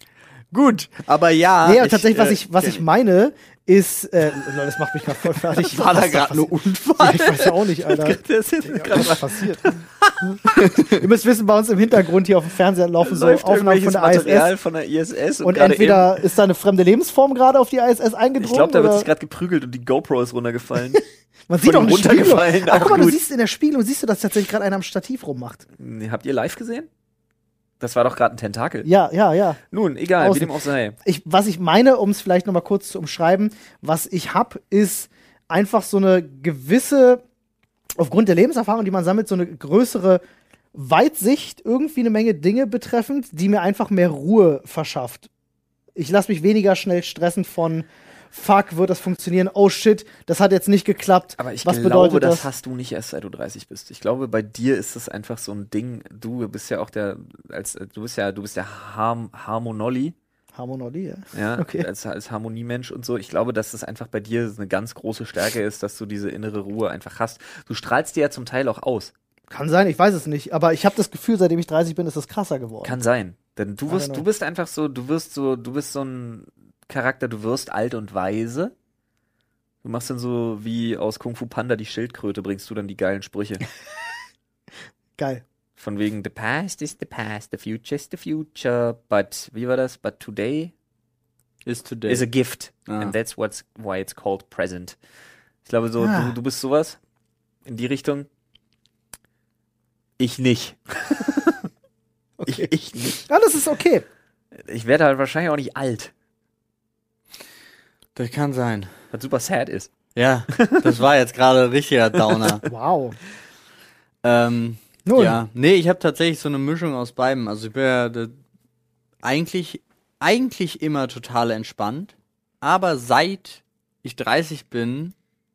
Gut, aber ja. nee, aber tatsächlich, was äh, ich, was ich meine, ist. Äh, Leute, das macht mich gerade voll fertig. war da Was gerade nur passiert? Unfall. Ich weiß ja auch nicht, Alter. Das ist Was ist passiert? Ihr müsst wissen, bei uns im Hintergrund hier auf dem Fernseher laufen so läuft Aufnahmen irgendwelches von der Material ISS. von der ISS und, Und gerade entweder ist da eine fremde Lebensform gerade auf die ISS eben, eingedrungen. ich glaube, da wird oder- sich gerade geprügelt und die GoPro ist runtergefallen. Man sieht von doch eine ihm runtergefallen, Spiegelung. Aber aber guck mal, du gut. siehst in der Spiegelung, siehst du, dass tatsächlich gerade einer am Stativ rummacht. Nee, Hm, Habt ihr live gesehen? Das war doch gerade ein Tentakel. Ja, ja, ja. Nun, egal, Außen. wie dem auch sei. Ich, was ich meine, um es vielleicht nochmal kurz zu umschreiben, was ich hab, ist einfach so eine gewisse, aufgrund der Lebenserfahrung, die man sammelt, so eine größere Weitsicht, irgendwie eine Menge Dinge betreffend, die mir einfach mehr Ruhe verschafft. Ich lasse mich weniger schnell stressen von Fuck, wird das funktionieren? Oh shit, das hat jetzt nicht geklappt. Aber ich Was glaube, bedeutet das? das? hast du nicht erst seit du 30 bist. Ich glaube, bei dir ist das einfach so ein Ding. Du bist ja auch der, als du bist ja, du bist ja Harm, Harmonolli. Harmonie, ja. Ja, Okay. als, als Harmoniemensch und so. Ich glaube, dass das einfach bei dir eine ganz große Stärke ist, dass du diese innere Ruhe einfach hast. Du strahlst die ja zum Teil auch aus. Kann sein, ich weiß es nicht. Aber ich habe das Gefühl, seitdem ich 30 bin, ist das krasser geworden. Kann sein. Denn du I don't wirst, know. du bist einfach so, du wirst so, du bist so ein Charakter, du wirst alt und weise. Du machst dann so wie aus Kung Fu Panda die Schildkröte, bringst du dann die geilen Sprüche. Geil. Von wegen, the past is the past, the future is the future, but, wie war das? But today Ist today. is a gift. Ah. And that's what's why it's called present. Ich glaube so, Ah. du, du bist sowas in die Richtung. Ich nicht. Okay. Ich, ich nicht. Ah, das ist okay. Ich werde halt wahrscheinlich auch nicht alt. das kann sein. Was super sad ist. Ja, das war jetzt gerade ein richtiger Downer. Wow. ähm, Nun, Ja, nee, ich habe tatsächlich so eine Mischung aus beidem. Also ich bin ja da- eigentlich, eigentlich immer total entspannt, aber seit ich 30 bin,